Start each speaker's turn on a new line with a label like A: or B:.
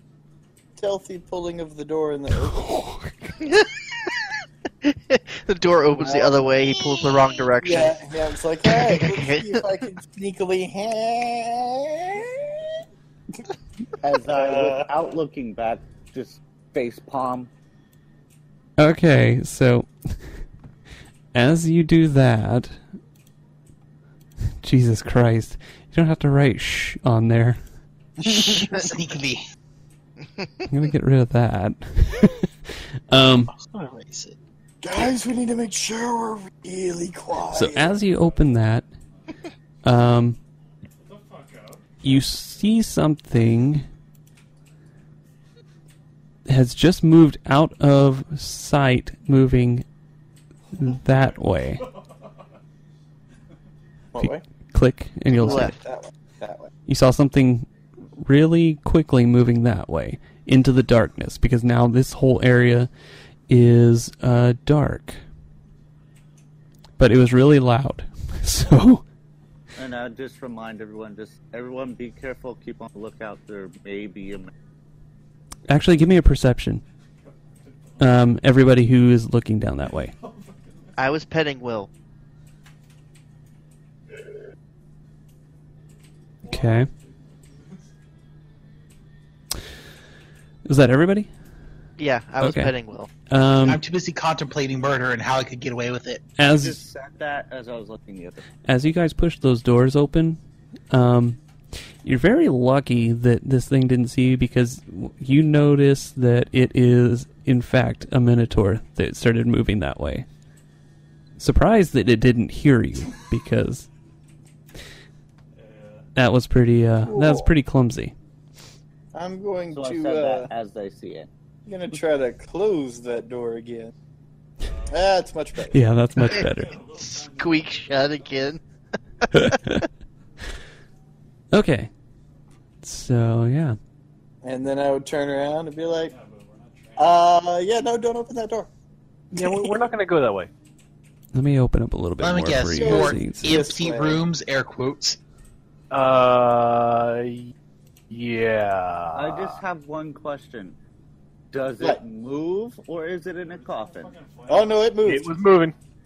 A: stealthy pulling of the door in the open.
B: the door opens the other way. He pulls the wrong direction.
A: yeah, yeah, it's like, hey, let's see if I can sneakily ha-
C: As I, without looking back, just face palm.
D: Okay, so as you do that, Jesus Christ, you don't have to write shh on there.
E: Sneakily.
D: I'm gonna get rid of that. um,
E: Erase it.
A: Guys, we need to make sure we're really quiet.
D: so as you open that, um,
F: What the fuck up?
D: you see something has just moved out of sight, moving that way.
A: what way?
D: Click, and you'll see.
B: Left.
A: That way. That way.
D: you saw something really quickly moving that way into the darkness because now this whole area is uh, dark. But it was really loud, so
C: And I just remind everyone, just everyone be careful, keep on the lookout. There may be a man.
D: actually, give me a perception. Um, everybody who is looking down that way.
B: I was petting Will.
D: Okay. Is that everybody?
B: Yeah, I was
D: Okay.
B: petting Will.
D: Um,
E: I'm too busy contemplating murder and how I could get away with it.
C: I
D: as
C: just said that as I was looking the other.
D: as you guys push those doors open, um, you're very lucky that this thing didn't see you because you notice that it is, in fact, a minotaur that started moving that way. Surprised that it didn't hear you because that was pretty uh, that was pretty clumsy.
A: I'm going
C: So I said
A: to uh,
C: that as I see it.
A: I'm gonna try to close that door again. That's much better.
D: Yeah, that's much better.
B: Squeak shut again.
D: okay, so yeah,
A: And then I would turn around and be like, "Uh, yeah, no, don't open that door."
G: Yeah, we- we're not going to go that way.
D: let me open up a little bit
E: Let me
D: more for
E: guess.
D: you.
A: you're
E: Your
D: guys so you can see.
E: empty
A: This way.
E: rooms, air quotes.
G: Uh, y- yeah.
C: I just have one question: Does
A: What?
C: it move, or is it in a coffin?
A: Oh no, it moved.
G: It was moving.